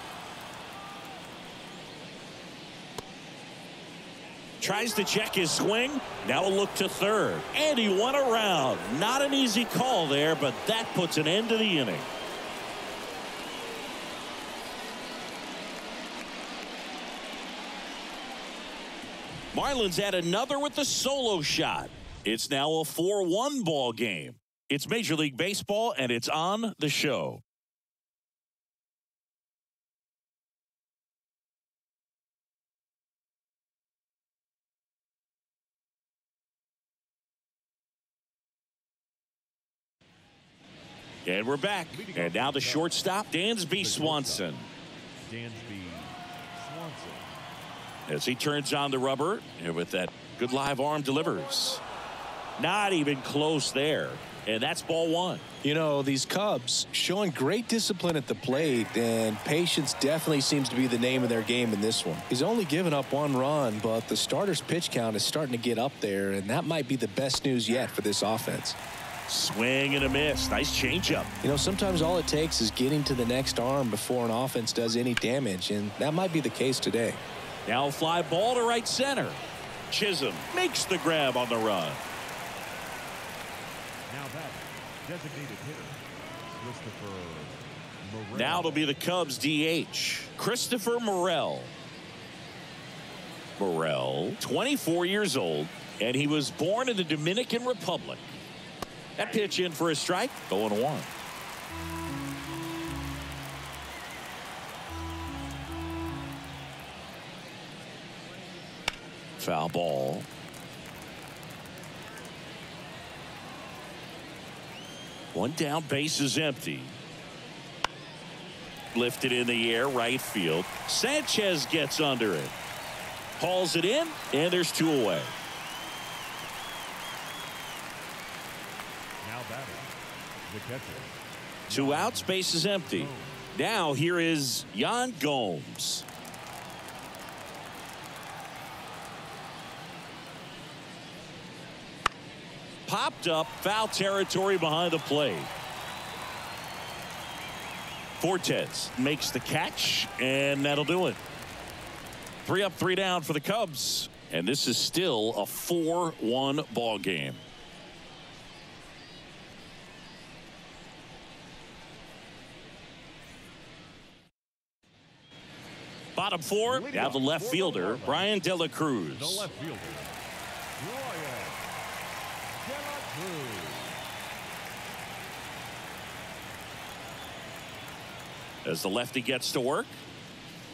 Tries to check his swing. Now a look to third. And he went around. Not an easy call there, but that puts an end to the inning. Marlins add another with the solo shot. It's now a 4-1 ball game. It's Major League Baseball, and it's on the show. And we're back. And now the shortstop, Dansby Swanson. Dansby Swanson. As he turns on the rubber, and with that good live arm delivers. Not even close there. And that's ball one. You know, these Cubs showing great discipline at the plate, and patience definitely seems to be the name of their game in this one. He's only given up one run, but the starter's pitch count is starting to get up there, and that might be the best news yet for this offense. Swing and a miss. Nice changeup. You know, sometimes all it takes is getting to the next arm before an offense does any damage, and that might be the case today. Now fly ball to right center. Chisholm makes the grab on the run. Now that designated hitter, Christopher Morel. Now it'll be the Cubs DH, Christopher Morel. Morel, 24 years old, and he was born in the Dominican Republic. That pitch in for a strike, going one. Foul ball. One down, base is empty. Lifted in the air, right field. Sanchez gets under it. Hauls it in, and there's two away. Now batting, the catcher. Two outs, base is empty. Oh. Now here is Yan Gomes. Popped up, foul territory behind the plate. Fortes makes the catch, and that'll do it. Three up, three down for the Cubs. And this is still a 4-1 ball game. Bottom four, have the left fielder, Bryan De La The Cruz. left fielder, Bryan De La Cruz. As the lefty gets to work.